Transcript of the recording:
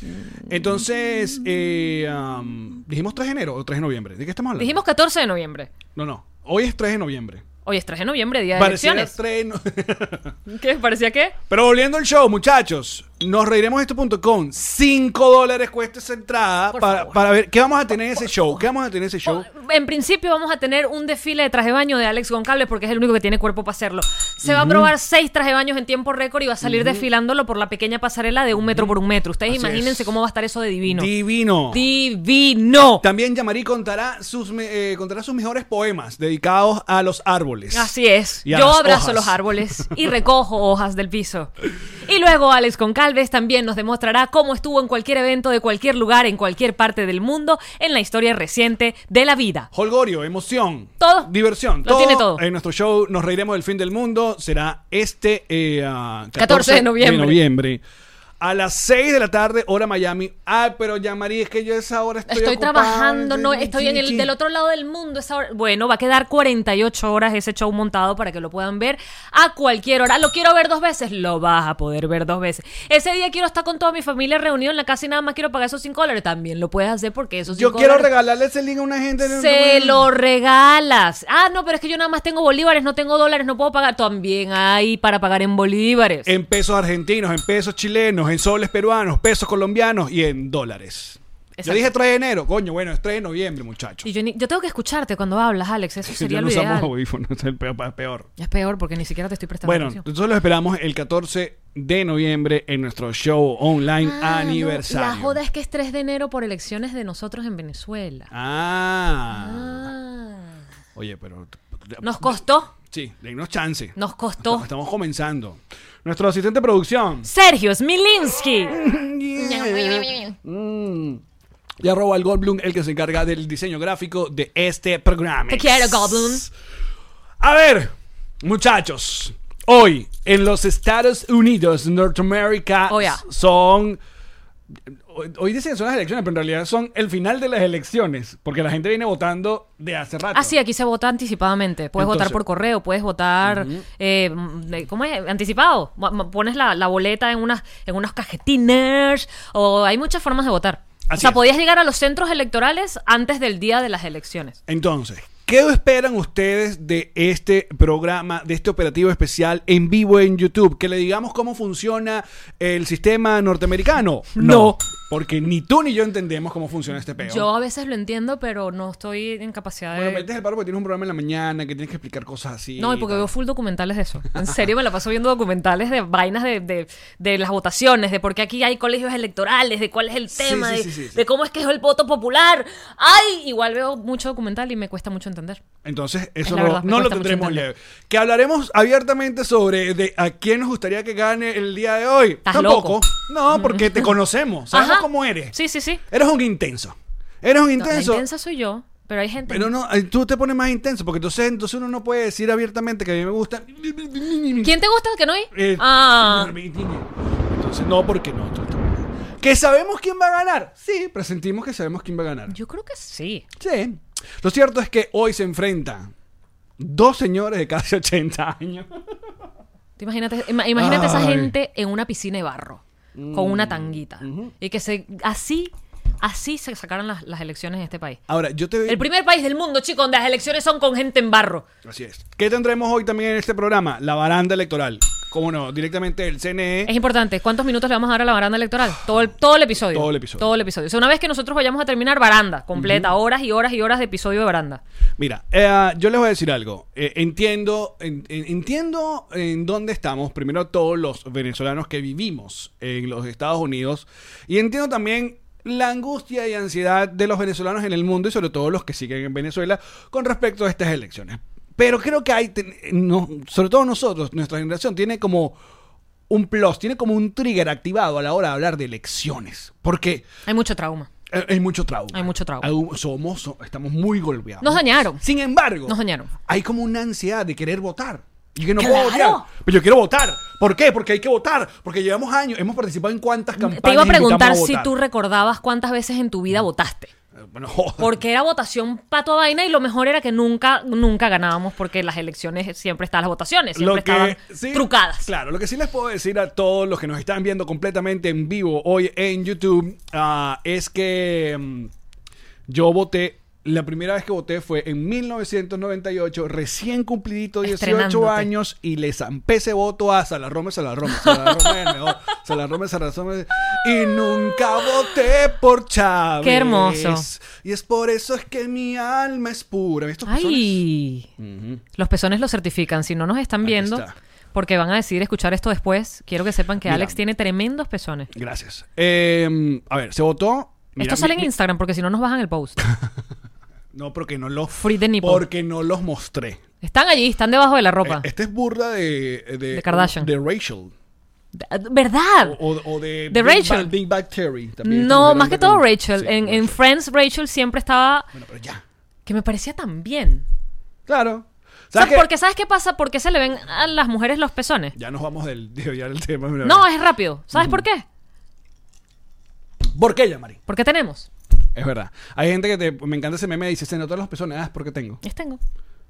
Entonces, eh, am, dijimos 3 de enero o 3 de noviembre. ¿De qué estamos hablando? Dijimos 14 de noviembre. No, no. Hoy es 3 de noviembre. Hoy es 3 de noviembre, día de Pareciera elecciones. 3 de no- ¿Qué? ¿Parecía qué? Pero volviendo al show, muchachos, nos reiremos esto.com. 5 dólares cuesta esa entrada Por para, favor. para ver qué vamos a tener en ese show. ¿Qué vamos a tener en ese show? Oh, En principio vamos a tener un desfile de traje de baño de Alex Goncalves porque es el único que tiene cuerpo para hacerlo. Se va a probar seis traje de baños en tiempo récord y va a salir desfilándolo por la pequeña pasarela de un metro por un metro. Ustedes Así imagínense es. cómo va a estar eso de divino. Divino. Divino. También Yamari contará sus, me- eh, contará sus mejores poemas dedicados a los árboles. Así es. Y a Yo las abrazo hojas. los árboles y recojo hojas del piso. Y luego Alex Concalves también nos demostrará cómo estuvo en cualquier evento de cualquier lugar, en cualquier parte del mundo, en la historia reciente de la vida. Holgorio, emoción. Todo. Diversión. Lo tiene todo. En nuestro show Nos Reiremos del Fin del Mundo será este eh, ah, 14, 14 de noviembre. noviembre. A las 6 de la tarde, hora Miami. Ay, pero ya, María, es que yo a esa hora estoy Estoy, ocupado. trabajando, no, Sí, estoy en sí. el, del otro lado del mundo. esa hora- Bueno, va a quedar 48 horas ese show montado para que lo puedan ver a cualquier hora. Lo quiero ver dos veces, lo vas a poder ver dos veces. Ese día quiero estar con toda mi familia reunido en la casa y nada más quiero pagar esos 5 dólares. También lo puedes hacer porque esos 5 Yo quiero regalarle ese link a una gente. Se lo regalas. Ah, no, pero es que yo nada más tengo bolívares, no tengo dólares, no puedo pagar. También hay para pagar en bolívares. En pesos argentinos, en pesos chilenos, en soles peruanos, pesos colombianos y en dólares. Yo Exacto. dije 3 de enero, coño, bueno, es 3 de noviembre, muchachos. Y yo, ni- yo tengo que escucharte cuando hablas, Alex. Eso sería ya no lo ideal. usamos audífonos, es el peor- peor. Es peor porque ni siquiera te estoy prestando Bueno, atención. nosotros lo esperamos el 14 de noviembre en nuestro show online Ah, no, aniversario. la joda es que es 3 de enero por elecciones de nosotros en Venezuela. Ah. Ah. Oye, pero Nos costó, sí, denos chance. nos costó. Estamos, estamos comenzando. Nuestro asistente de producción. Sergio Smilinski. Mm. Y arroba al Goldblum, el que se encarga del diseño gráfico de este programa. Te quiero, Goblin. A ver, muchachos. Hoy, en los Estados Unidos, Norteamérica, Oh, yeah. son hoy- Hoy dicen que son las elecciones, pero en realidad son el final de las elecciones, porque la gente viene votando de hace rato. Ah, sí, aquí se vota anticipadamente. Puedes votar Entonces- por correo, puedes votar. eh, mm, ¿Cómo es? Anticipado. Ma- ma- Pones la, la boleta en unas, en unos cajetines. O hay muchas formas de votar. o Así sea, es. podías llegar a los centros electorales antes del día de las elecciones. Entonces, ¿qué esperan ustedes de este programa, de este operativo especial en vivo en YouTube? Que le digamos cómo funciona el sistema norteamericano. No. Porque ni tú ni yo entendemos cómo funciona este peo. Yo a veces lo entiendo, pero no estoy en capacidad Bueno, de. metes el paro porque tienes un programa en la mañana que tienes que explicar cosas así. No, y porque tal. veo full documentales de eso. En serio, me la paso viendo documentales de vainas de, de- de las votaciones, de por qué aquí hay colegios electorales, de cuál es el Sí, tema, sí, de, sí, sí, sí. de cómo es que es el voto popular. ¡Ay! Igual veo mucho documental y me cuesta mucho entender. Entonces, Es eso la no, verdad, me no lo cuesta mucho tendremos entender. leve. Que hablaremos abiertamente sobre de a quién nos gustaría que gane el día de hoy. Estás Tampoco. loco. No, porque te conocemos. Sabemos Ajá. cómo eres. Sí, sí, sí. Eres un intenso. Eres un No, la intenso. intensa soy yo, pero hay gente. pero no, eh, tú te pones más intenso, porque entonces, entonces uno no puede decir abiertamente que a mí me gusta. ¿Quién te gusta que no hay? Eh, ah. Entonces, no, porque no. tú- tú- Que sabemos quién va a ganar. Sí, presentimos que sabemos quién va a ganar. Yo creo que sí. Sí. Lo cierto es que hoy se enfrentan dos señores de casi 80 años. Te Imagínate, ima- imagínate esa Ay. Mm, gente en una piscina de barro, con una tanguita. Y que se así, así se sacaron las, las elecciones en este país. Ahora, yo te El primer país del mundo, chicos, donde las elecciones son con gente en barro. Así es. ¿Qué tendremos hoy también en este programa? La baranda electoral. Cómo no, directamente del CNE. Es importante. ¿Cuántos minutos le vamos a dar a la baranda electoral? Todo el, todo el episodio. Ah. Todo el episodio. Todo el episodio. O sea, una vez que nosotros vayamos a terminar, baranda completa. Horas y horas y horas de episodio de baranda. Mira, eh, yo les voy a decir algo. Eh, entiendo, en- en- entiendo en dónde estamos. Primero todos los venezolanos que vivimos en los Estados Unidos. Y entiendo también la angustia y ansiedad de los venezolanos en el mundo y sobre todo los que siguen en Venezuela con respecto a estas elecciones. Pero creo que hay, ten- no- sobre todo nosotros, nuestra generación tiene como un plus, tiene como un trigger activado a la hora de hablar de elecciones. Porque Hay mucho trauma. eh, hay mucho trauma. Hay mucho trauma. Au- Somos, so- estamos muy golpeados. Nos dañaron. Sin embargo, Nos dañaron. Hay como una ansiedad de querer votar. Y que no puedo ¡Claro! votar. Pero yo quiero votar. ¿Por qué? Porque hay que votar. Porque llevamos años, hemos participado en cuántas campañas. Te iba a preguntar invitamos a si votar. tú recordabas cuántas veces en tu vida votaste. Eh, Bueno, joder. Porque era votación pato a vaina y lo mejor era que nunca, nunca ganábamos porque las elecciones siempre estaban las votaciones, siempre Lo que estaban sí- trucadas. Claro, lo que sí les puedo decir a todos los que nos están viendo completamente en vivo hoy en YouTube ah, es que mm, yo voté. La primera vez que voté fue en 1998, recién cumplidito 18 Estrenándote. años, y le zampé ese voto a Salarrome, Salarrome, Salarrome, el mejor, Salarrome, Salarrome, y nunca voté por Chávez. Qué hermoso. Y es por eso es que mi alma es pura. Estos Ay, los pezones lo certifican, si no nos están Aquí viendo, está. porque van a decidir escuchar esto después, quiero que sepan que Mira. Alex tiene tremendos pezones. Gracias. Eh, a ver, se votó. Mira, esto sale mi- en Instagram porque si no nos bajan el post. No, porque no los. Free the nipple. Porque no los mostré. Están allí, están debajo de la ropa. Eh, Esta es burda de. De, De Kardashian. De Rachel. eh. Ah, ¿Verdad? O, o- o de. De Big Rachel. Bang- Big Bang Theory. Oh, también esta no, mujer más anda que todo con- Rachel. Sí, en, en Rachel. Friends Rachel siempre estaba... Bueno, pero ya. Que me parecía tan bien. Claro. ¿Sabes ¿Sabes qué? por qué? ¿Sabes qué pasa? ¿Por qué se le ven a las mujeres los pezones? Ya nos vamos del, de ya el tema. mira, No, mira. es rápido. ¿Sabes por qué? ¿Por qué, Yamari? Porque tenemos. Es verdad. Hay gente que te, me encanta ese meme y dice: Se notan las personas. Ah, es porque tengo. Les tengo.